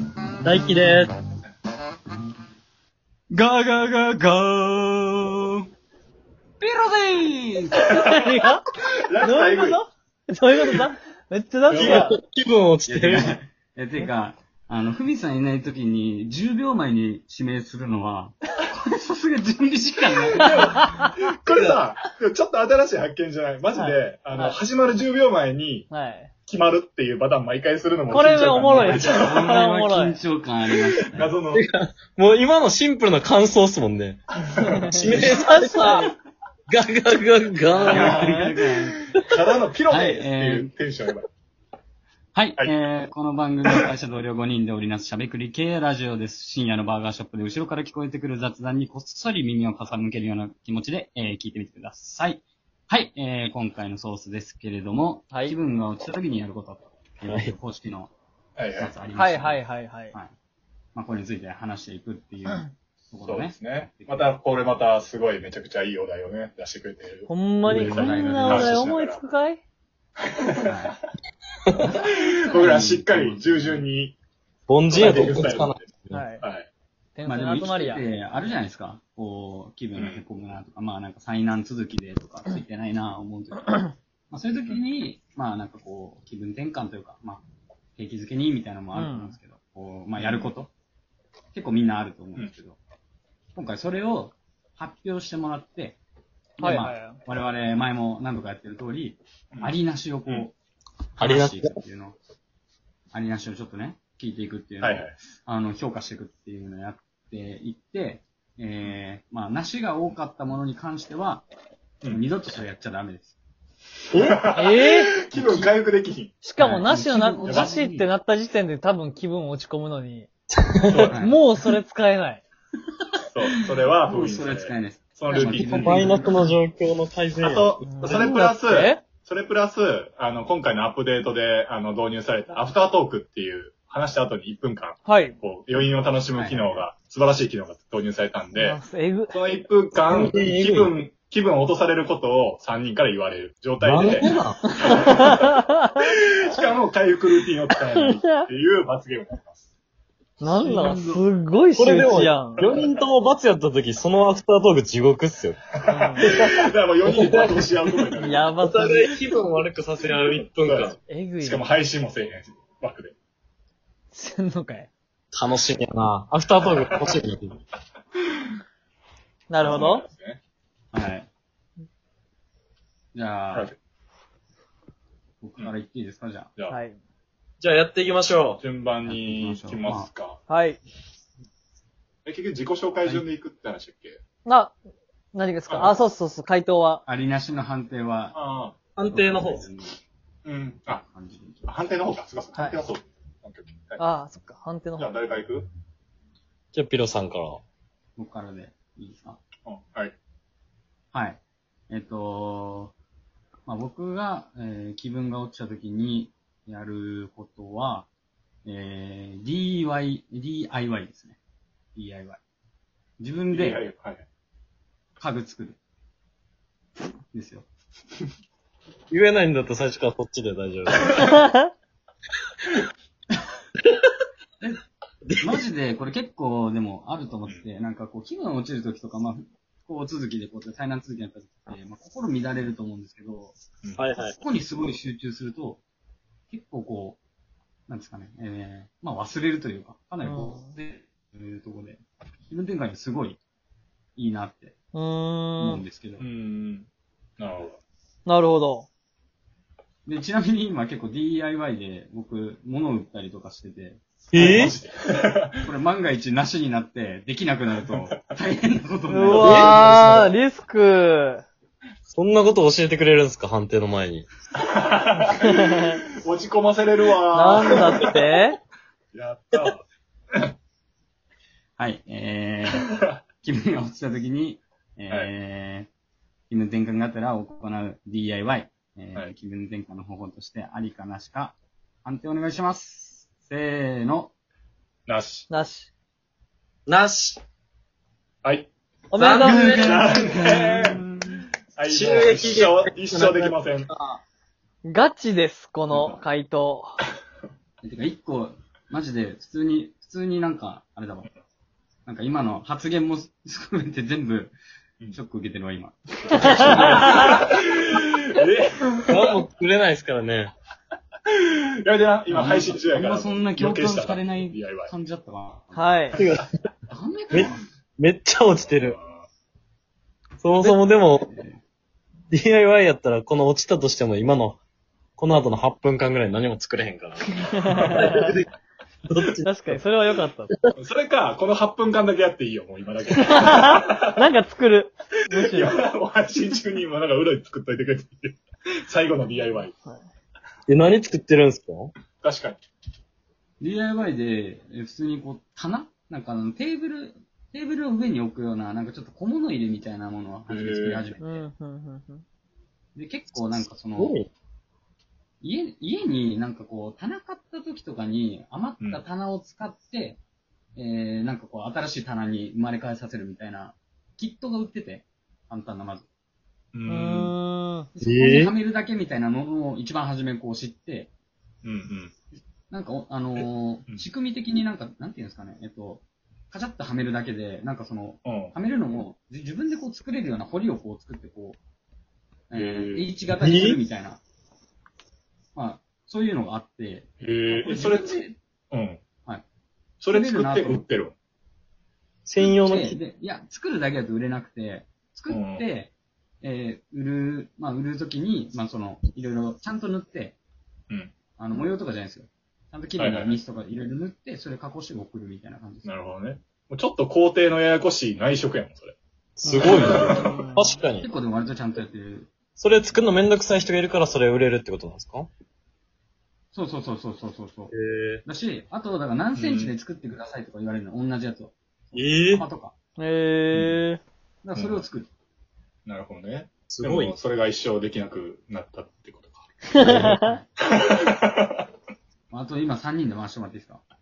大輝です。ガーガーガーガーピロでー何がラスどトうエいグいうことどういうことだめっちゃなんか、す気分落いや、て か、いや、てか、あの、ふみさんいないときに、10秒前に指名するのは、これさすが準備時 間ない。これさ、ちょっと新しい発見じゃないマジで、はあの、はい始まる10秒前にはい。決まるっていうパターン毎回するのもこれはおもろい緊で張す。これこれはおもろは緊い。張感ありました感ね。が謎の、もう今のシンプルな感想っすもんね。指名され確たらかに。ガガガガーン。ただのピロはですっいていうテンションやばい。はい、はいえー、この番組は会社同僚5人で織りなすしゃべくり系ラジオです。深夜のバーガーショップで後ろから聞こえてくる雑談にこっそり耳を傾けるような気持ちで、えー、聞いてみてください。はい、えー、今回のソースですけれども、はい気分が落ちた時にやること、えー、方式のはいはやい。つありまはすいねはいはいはい。はい。まあ、これについて話していくっていうとこそうろでねす。ね。また、これまたすごいめちゃくちゃいいお題をね、出してくれてる。ほんまにこんなお題思いつくかいはい僕らしっかり従順に。凡人やと思つかない。はい。はい。天まあ才でのも集まり生きやて。てあるじゃないですか。こう、気分がへこむなとか、まあなんか災難続きでとか、ついてないな思うとき。まあそういう時に、まあなんかこう、気分転換というか、まあ、景気づけにみたいなのもあると思うんですけど、こう、まあやること。結構みんなあると思うんですけど、今回それを発表してもらって、ではいまはいあ我々前も何度かやってる通り、ありなしをこうんう、話していくっていうのを。ありなしをちょっとね、聞いていくっていうのを、はいはい。あの、評価していくっていうのをやっていって、えー、まあ、なしが多かったものに関しては、うん二度とそれやっちゃダメです。ええ 気分回復できひん。しかもなしのな、はいなしってなった時点で多分気分落ち込むのに、はいもうそれ使えない。そう。それはも封う印そされれ使えないです。そのルーティンまあ マイナスの状況の改善あや。と、それプラス、えそれプラス、あの、今回のアップデートで、あの、導入されたアフタートークっていう、話した後に1分間、はい。こう、余韻を楽しむ機能が、素晴らしい機能が導入されたんで、えぐ。その1分間、ええ気分、気分を落とされることを3人から言われる状態なんでで、なんしかも回復ルーティンを使えないっていう罰ゲームになります。なんだろう、すごい周これでも知やん。 ?4 人とも罰やった時、そのアフタートーク地獄っすよ。だからもう4人で落とし合うことになる。やばすぎる。い気分悪くさせられる1分間。えぐいしか。も配信もせえへんし、バックで。せんのかい。楽しみやな。アフタートーク楽しみやな。なるそほうなんどで。すねはい。じゃはあい、僕から言っていいですか、じゃあ。じゃあ、はい。じゃあやっていきましょ順番に行きますか。はい。え、結局自己紹介順で行くって話だっけ、な、何ですかあ、そうそうそう、回答は。ありなしの判定は、ああ、う。判定の方。うん。あ、感じでいきま判定の方か、すいません。は判い定はそう。オッケーオッケーはいああ、そっか、判定のじゃあ方。誰から行くじゃあピロさんから。す僕からでいいですかうんはい。はい。えっと、まあ、僕が、えー気分が落ちた時にやることは、えー DIY、DIY ですね。DIY。自は分いはでいはい。家具作る。ですよ。言えないんだったら最初からそっちで大 丈夫です。マジで、これ結構でもあると思ってて、なんかこう、気分落ちる時とか、まあ、こう続きで、こう、災難続きになった時って、まあ、心乱れると思うんですけど、はいこはい。こにすごい集中すると、結構こう、なんですかね、えー、まあ忘れるというか、かなりこうんう、で、というところで、気分転換にすごいいいなって うー思うんん。ですけど、ん。なるほど。なるほど。で、ちなみに今結構 DIY で僕、物を売ったりとかしてて、えマジでこれ万が一なしになって、できなくなると大変なことうになる。わー、リスク。そんなこと教えてくれるんですか判定の前に。落ち込ませれるなわんだってー。やったー。はい、えー、気分が落ちた時に、えー、気分転換があったら行う DIY、えーはい気分転換の方法としてありかなしか、判定お願いします。せーの。なし。なし。なしはい。 おめでとう残ござい念ます。残念あいいね収益一生、一生できません。ガチです、この回答。てか、一個、マジで、普通に、普通になんか、あれだわ。なんか今の発言も含めて全部、ショック受けてるわ、今。え何もくれないですから ね。やめてな、今配信中やかあんら。まそんな共余計感したされない DIY。感じだったわ。はい。ダメかめなめっちゃ落ちてる。そもそもでも、DIY やったら、この落ちたとしても今の、この後の8分間ぐらい何も作れへんから。 どっち確かに、それは良かった。それか、この8分間だけやっていいよ、もう今だけ。なんか作る。むしろ。今、もう配信中にもなんかうろい作っといてくれって言って。最後の DIY。え、何作ってるんすか確かに。 DIY で、え普通にこう、棚なんかあの、テーブル、テーブルを上に置くような、なんかちょっと小物入れみたいなものを初めて作り始めてうん、うん、うんうん。で、結構なんかその、何家、家になんかこう、棚買った時とかに余った棚を使って、えー、なんかこう、新しい棚に生まれ変えさせるみたいな、キットが売ってて、簡単なまず。う。うんーん。でそこにはめるだけみたいなのを一番初めこう知って、うんうん。なんかお、あのえうーん仕組み的になんか、なんていうんですかね、えっと、カチャッとはめるだけで、なんかその、うん。はめるのも、じ自分でこう作れるような堀をこう作って、こう、えへー、ー H 型にするみたいな。まあ、そういうのがあって。へえ、え自それ分で、うん。はい。それ作って売ってる。専用のででいや、作るだけだと売れなくて、作って、えー売る、まあ、売るときに、まあ、その、いろいろ、ちゃんと塗って、うん。あの、模様とかじゃないですよ。ちゃんと綺麗なミスとかいろいろ塗って、それ加工して送るみたいな感じです。なるほどね。もうちょっと工程のややこしい内職やもん、それ。すごいな。うん確かに結。構でも割とちゃんとやってる。それ作るのめんどくさい人がいるからそれ売れるってことなんですかそうそうそうそうそうそうそう。へだし、あと、だから何センチで作ってくださいとか言われるの、同じやつを。ええ幅とか。えだからそれを作る。なるほどね。すでごいも、。それが一生できなくなったってことか。 あと今3人で回してもらっていいですか